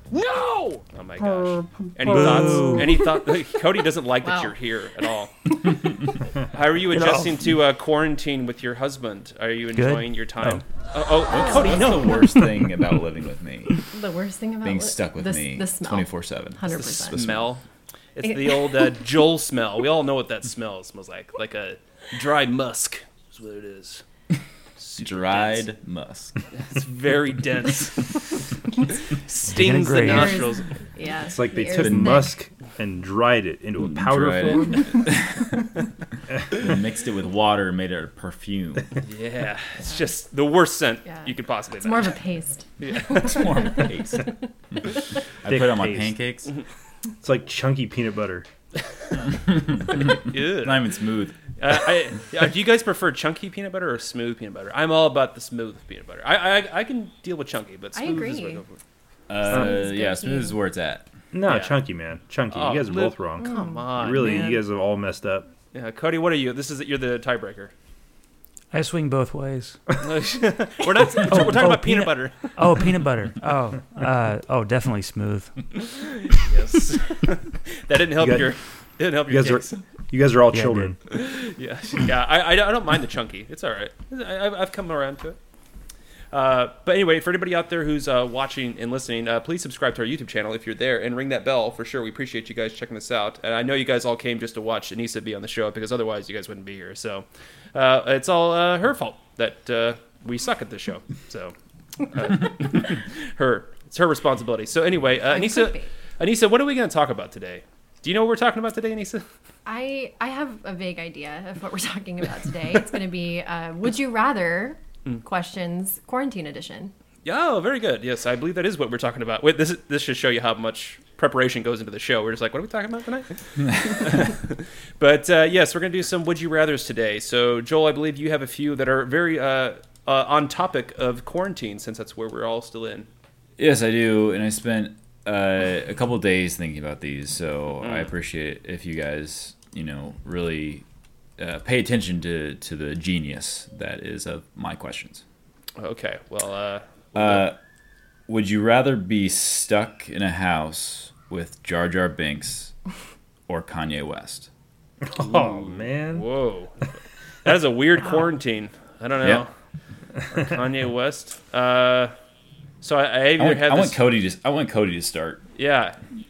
No! Oh my gosh. Any Boo. thoughts? Any thoughts? Cody doesn't like Wow. that you're here at all. How are you adjusting to uh, quarantine with your husband? Are you enjoying your time? Oh, oh, Cody, That's no. the worst thing about living with me. The worst thing about Being li- stuck with the, me the smell. 24 7. 100%. smell. It's the old uh, Joel smell. We all know what that smell smells like. Like a dry musk is what it is. Dried musk. It's very dense. Digging in Stings the grave. nostrils. Yeah. It's like they the air's took thick. musk and dried it into Mm, a powder Dried form. it. They mixed it with water and made it a perfume. Yeah, it's just the worst scent Yeah. you could possibly. It's more of a paste. It's more of a paste. I put it on my paste. pancakes. It's It's like chunky peanut butter. Ew. not even smooth. Uh, I, uh, do you guys prefer chunky peanut butter or smooth peanut butter? I'm all about the smooth peanut butter. I I, I can deal with chunky, but I smooth is agree. what I go for. Uh, good yeah, for smooth you. is where it's at. No, Yeah. chunky man, chunky. Oh, you guys are Luke- both wrong. Come Mm. on, really, man. you guys are all messed up. Yeah, Cody, what are you? This is you're the tiebreaker. I swing both ways. we're not. We're talking oh, about peanut peanut- butter. Oh, peanut butter. Oh, uh, oh, definitely smooth. Yes. that didn't help You got- your. Didn't help You your guys case. are, you guys are all Yeah, children. Yeah, yeah. I, I, I don't mind the chunky. It's all right. I, I've, I've come around to it. Uh, but anyway, for anybody out there who's uh, watching and listening, uh, please subscribe to our YouTube channel if you're there, and ring that bell for sure. We appreciate you guys checking us out, and I know you guys all came just to watch Anissa be on the show because otherwise you guys wouldn't be here. So uh, it's all uh, her fault that uh, we suck at this show. So uh, her, it's her responsibility. So anyway, uh, I Anissa, could Anissa, what are we going to talk about today? Do you know what we're talking about today, Anissa? I, I have a vague idea of what we're talking about today. It's going to be uh, Would You Rather Questions Quarantine Edition. Yeah, Oh, very good. Yes, I believe that is what we're talking about. Wait, this is, this should show you how much preparation goes into the show. We're just like, what are we talking about tonight? but uh, yes, we're going to do some would you rather's today. So, Joel, I believe you have a few that are very uh, uh, on topic of quarantine, since that's where we're all still in. Yes, I do, and I spent uh, a couple of days thinking about these, so I appreciate if you guys, you know, really uh, pay attention to to the genius that is of my questions. Okay. Well, uh, Uh, would you rather be stuck in a house with Jar Jar Binks or Kanye West? Oh man, whoa, that is a weird quarantine. I don't know. Yeah. Or Kanye West. Uh, so I, I either I want, have I want this. Cody to. I want Cody to start. yeah.